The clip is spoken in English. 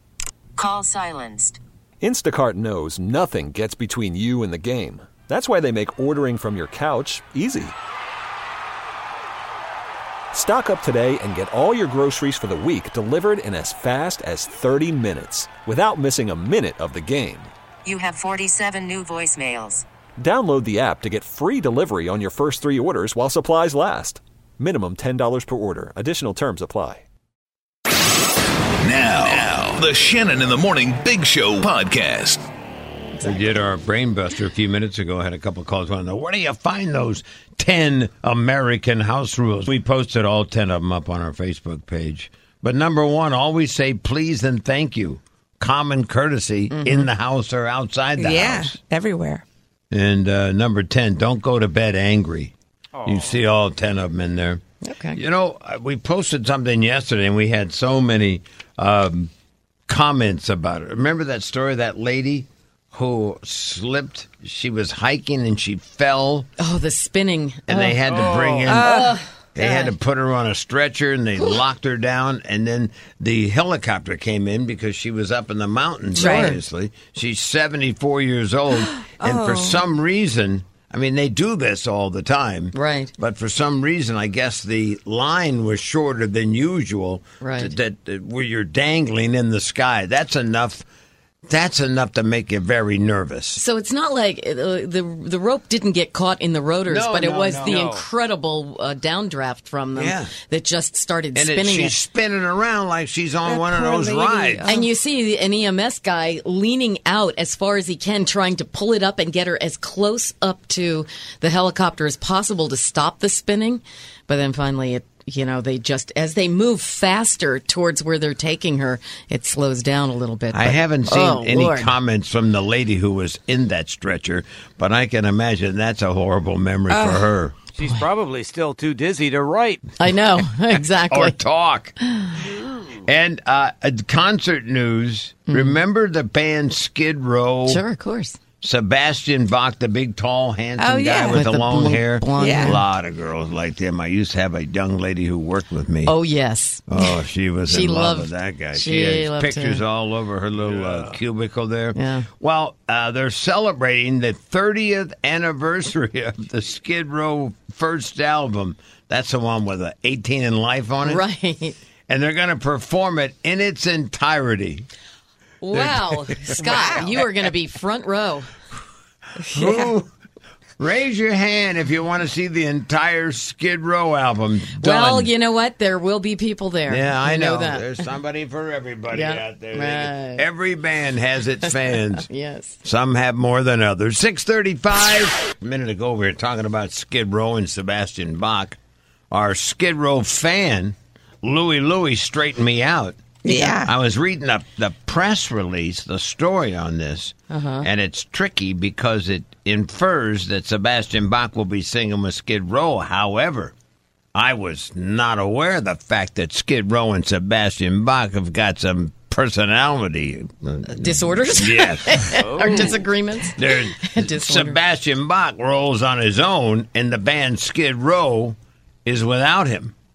Call silenced. Instacart knows nothing gets between you and the game. That's why they make ordering from your couch easy. Stock up today and get all your groceries for the week delivered in as fast as 30 minutes without missing a minute of the game. You have 47 new voicemails. Download the app to get free delivery on your first three orders while supplies last. Minimum $10 per order. Additional terms apply. Now, the Shannon in the Morning Big Show podcast. We did our brain buster a few minutes ago. Had a couple calls. Want to know where do you find those ten American house rules? We posted all ten of them up on our Facebook page. But number one, always say please and thank you. Common courtesy in the house or outside the yeah, house. everywhere. And uh, number ten, don't go to bed angry. You see all ten of them in there. Okay. You know, uh, we posted something yesterday, and we had so many um, comments about it. Remember that story? That lady who slipped. She was hiking and she fell, Oh, the spinning. and they Oh. had to bring in. they had to put her on a stretcher and they locked her down. And then the helicopter came in because she was up in the mountains, Sure. obviously. She's 74 years old. And Oh. for some reason, I mean, they do this all the time. Right. But for some reason, I guess the line was shorter than usual. Right. to- that, that where you're dangling in the sky. That's enough. That's enough to make you very nervous. So it's not like uh, the the rope didn't get caught in the rotors, No, but it no, was no. the No. incredible uh, downdraft from them Yeah. that just started And it, spinning she's it. spinning around like she's on That one of poor those lady. rides. Oh. And you see an EMS guy leaning out as far as he can, trying to pull it up and get her as close up to the helicopter as possible to stop the spinning. But then finally, it you know they just as they move faster towards where they're taking her, it slows down a little bit. I But- haven't seen Oh, any Lord. comments from the lady who was in that stretcher, but I can imagine that's a horrible memory for her. She's probably still too dizzy to write. I know exactly. Or talk. and uh, concert news remember the band Skid Row? Hmm. Sure, of course. Sebastian Bach, the big, tall, handsome Oh, yeah. guy with, With the, the long blue- hair. blonde Yeah. A hair. lot of girls liked him. I used to have a young lady who worked with me. Oh yes. Oh, she was She in love loved- with that guy. She, she has loved pictures him. all over her little uh, cubicle there. Yeah. Well, uh, they're celebrating the 30th anniversary of the Skid Row first album. That's the one with a 18 in life on it. Right. And they're going to perform it in its entirety. Wow, Scott, you are going to be front row. Who? Raise your hand if you want to see the entire Skid Row album. Done. Well, you know what? There will be people there. Yeah, I You know. that. There's somebody for everybody Yeah, out there. right. Every band has its fans. yes. Some have more than others. 635. A minute ago, we were talking about Skid Row and Sebastian Bach. Our Skid Row fan, Louie Louie, straightened me out. Yeah. I was reading up the press release, the story on this, and it's tricky because it infers that Sebastian Bach will be singing with Skid Row. However, I was not aware of the fact that Skid Row and Sebastian Bach have got some personality Disorders Yes. or disagreements. There's Disorder. Sebastian Bach rolls on his own, and the band Skid Row is without him.